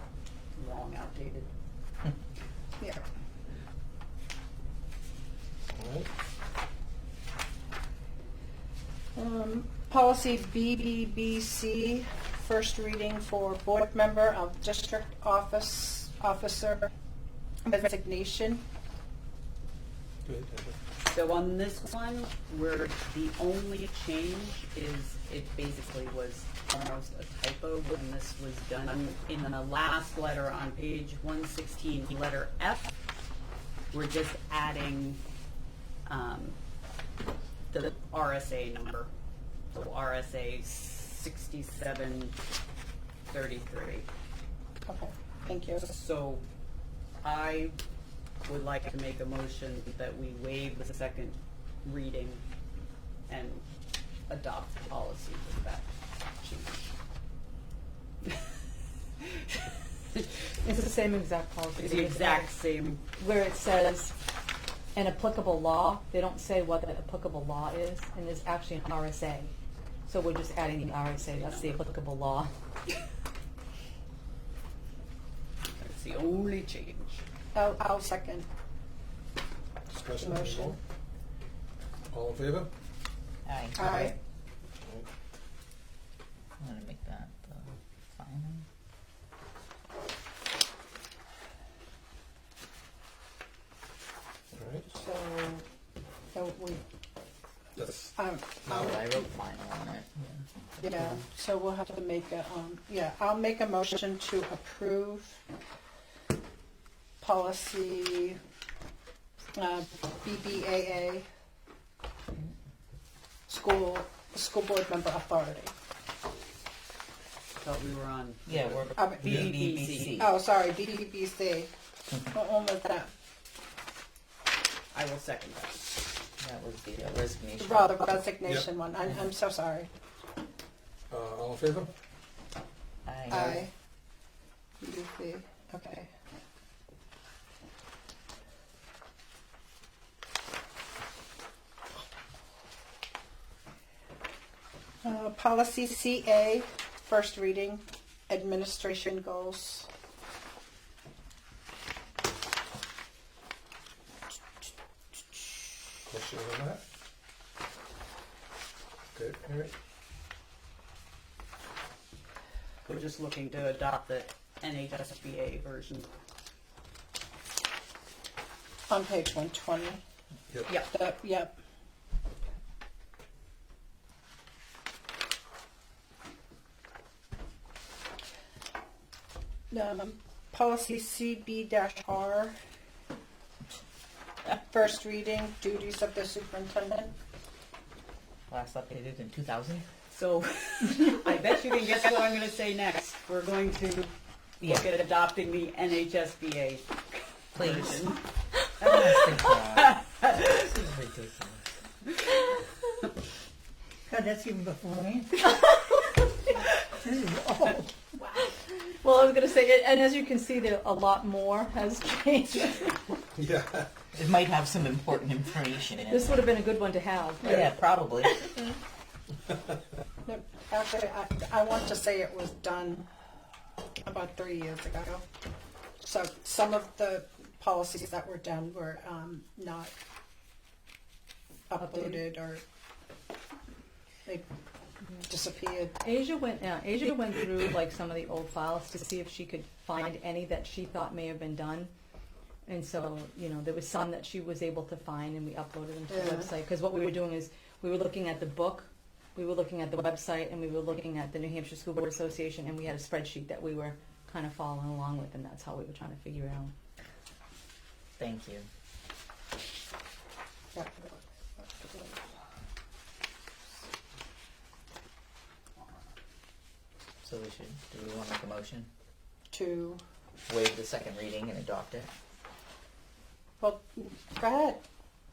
long outdated. Yeah. Alright, Um, Policy BBBC, first reading for board member of district office, officer resignation. good, Deborah. So on this one, where the only change is, it basically was almost a typo when this was done in the last letter on page one sixteen, letter F. We're just adding, um, the RSA number. So RSA sixty-seven thirty-three. Okay, thank you. So I would like to make a motion that we waive the second reading and adopt the policy with that change. It's the same exact policy. It's the exact same, Where it says an applicable law, they don't say what that applicable law is, and there's actually an RSA. So we're just adding the RSA, that's the applicable law. it's the only change. I'll, I'll second. Discussion. any Motion. more? All in favor? Aye. Aye. Alright, I'm gonna make that the final. Alright, So, so we, that's, um, Oh, I'll- I wrote final on it, yeah. yeah, so we'll have to make a, um, yeah, I'll make a motion to approve policy, uh, BBAA, school, school board member authority. Thought we were on. Yeah, we're I mean- BBBC. Oh, sorry, BBBC. What one was that? I will second that. That was the uh, resignation. Well, the resignation one. I'm, I'm so sorry. uh, all in favor? I. BBC. Okay. Uh, policy CA, first reading, administration goals. Question on that? Good, alright, We're just looking to adopt the NHSBA version. On page one twenty. yep. Yeah. Yep, yep. Um, policy CB dash R. First reading duties of the superintendent. Last updated in two thousand? So I bet you can guess what I'm gonna say next. We're going to look at adopting the NHSBA Please. version. Oh, thank God. This is ridiculous. God, that's even before me. this is old. Well, I was gonna say, and as you can see, there, a lot more has changed. Yeah, It might have some important information in This it. would have been a good one to have. Yeah, probably. No, Actually, I, I want to say it was done about three years ago. So some of the policies that were done were um, not uploaded or they disappeared. Asia went, yeah, Asia went through like some of the old files to see if she could find any that she thought may have been done. And so, you know, there was some that she was able to find and we uploaded them to the Yeah. website. Because what we were doing is we were looking at the book, we were looking at the website, and we were looking at the New Hampshire School Board Association, and we had a spreadsheet that we were kind of following along with, and that's how we were trying to figure it out. Thank you. So we should, do we wanna make a motion? To, Waive the second reading and adopt it? well, go ahead.